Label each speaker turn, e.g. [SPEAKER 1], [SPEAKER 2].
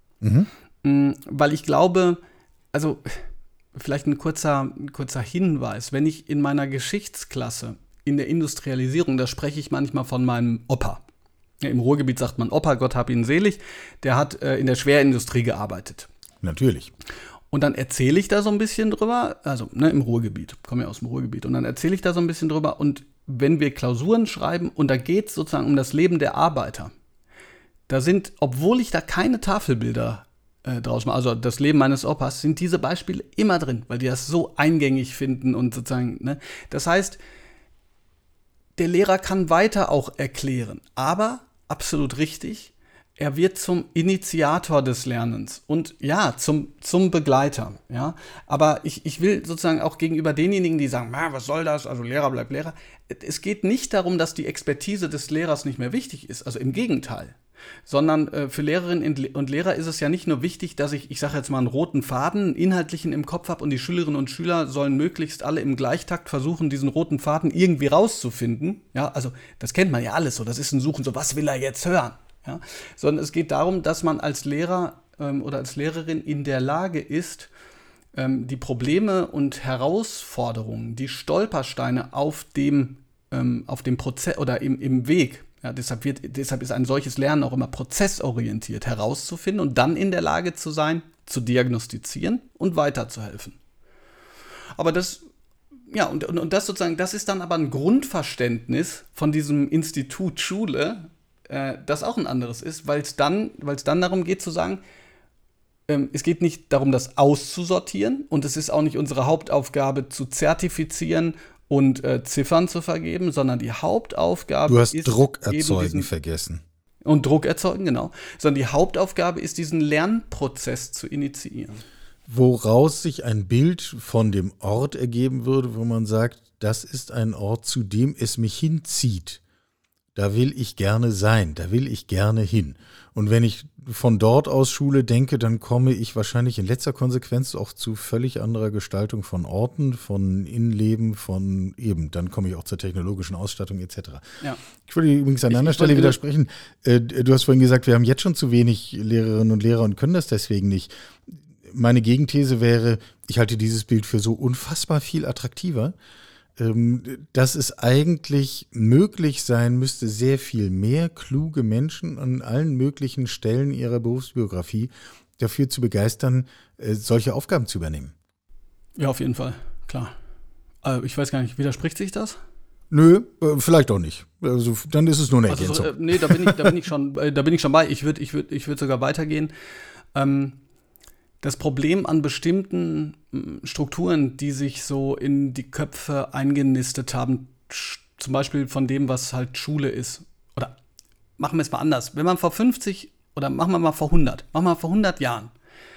[SPEAKER 1] Mhm. Mhm, weil ich glaube, also vielleicht ein kurzer, ein kurzer Hinweis, wenn ich in meiner Geschichtsklasse in der Industrialisierung, da spreche ich manchmal von meinem Opa. Ja, Im Ruhrgebiet sagt man Opa, Gott hab ihn selig, der hat äh, in der Schwerindustrie gearbeitet.
[SPEAKER 2] Natürlich.
[SPEAKER 1] Und dann erzähle ich da so ein bisschen drüber, also ne, im Ruhrgebiet, komme ja aus dem Ruhrgebiet, und dann erzähle ich da so ein bisschen drüber. Und wenn wir Klausuren schreiben und da geht es sozusagen um das Leben der Arbeiter, da sind, obwohl ich da keine Tafelbilder äh, draus mache, also das Leben meines Opas, sind diese Beispiele immer drin, weil die das so eingängig finden und sozusagen, ne? Das heißt, der Lehrer kann weiter auch erklären, aber absolut richtig, er wird zum Initiator des Lernens und ja, zum, zum Begleiter. Ja? Aber ich, ich will sozusagen auch gegenüber denjenigen, die sagen, was soll das, also Lehrer bleibt Lehrer, es geht nicht darum, dass die Expertise des Lehrers nicht mehr wichtig ist, also im Gegenteil. Sondern äh, für Lehrerinnen und Lehrer ist es ja nicht nur wichtig, dass ich, ich sage jetzt mal, einen roten Faden, einen inhaltlichen im Kopf habe und die Schülerinnen und Schüler sollen möglichst alle im Gleichtakt versuchen, diesen roten Faden irgendwie rauszufinden. Ja, also das kennt man ja alles so, das ist ein Suchen, so was will er jetzt hören? Ja? Sondern es geht darum, dass man als Lehrer ähm, oder als Lehrerin in der Lage ist, ähm, die Probleme und Herausforderungen, die Stolpersteine auf dem, ähm, auf dem Prozess oder im, im Weg, ja, deshalb, wird, deshalb ist ein solches Lernen auch immer prozessorientiert, herauszufinden und dann in der Lage zu sein, zu diagnostizieren und weiterzuhelfen. Aber das ja, und, und, und das sozusagen, das ist dann aber ein Grundverständnis von diesem Institut Schule, äh, das auch ein anderes ist, weil es dann, dann darum geht zu sagen, ähm, es geht nicht darum, das auszusortieren und es ist auch nicht unsere Hauptaufgabe zu zertifizieren und äh, Ziffern zu vergeben, sondern die Hauptaufgabe
[SPEAKER 2] ist. Du hast Druck erzeugen diesen, vergessen.
[SPEAKER 1] Und Druck erzeugen, genau. Sondern die Hauptaufgabe ist, diesen Lernprozess zu initiieren.
[SPEAKER 2] Woraus sich ein Bild von dem Ort ergeben würde, wo man sagt, das ist ein Ort, zu dem es mich hinzieht da will ich gerne sein, da will ich gerne hin. Und wenn ich von dort aus Schule denke, dann komme ich wahrscheinlich in letzter Konsequenz auch zu völlig anderer Gestaltung von Orten, von Innenleben, von eben, dann komme ich auch zur technologischen Ausstattung etc. Ja. Ich würde übrigens an einer Stelle widersprechen. Äh, du hast vorhin gesagt, wir haben jetzt schon zu wenig Lehrerinnen und Lehrer und können das deswegen nicht. Meine Gegenthese wäre, ich halte dieses Bild für so unfassbar viel attraktiver ähm, dass es eigentlich möglich sein müsste, sehr viel mehr kluge Menschen an allen möglichen Stellen ihrer Berufsbiografie dafür zu begeistern, äh, solche Aufgaben zu übernehmen.
[SPEAKER 1] Ja, auf jeden Fall, klar. Also ich weiß gar nicht, widerspricht sich das?
[SPEAKER 2] Nö, äh, vielleicht auch nicht. Also dann ist es nur eine also, Ergänzung.
[SPEAKER 1] Also, nee, da bin ich, da bin ich schon, da bin ich schon bei. Ich würde, ich würde, ich würde sogar weitergehen. Ähm, das Problem an bestimmten Strukturen, die sich so in die Köpfe eingenistet haben, zum Beispiel von dem, was halt Schule ist. Oder machen wir es mal anders. Wenn man vor 50 oder machen wir mal vor 100, machen wir mal vor 100 Jahren,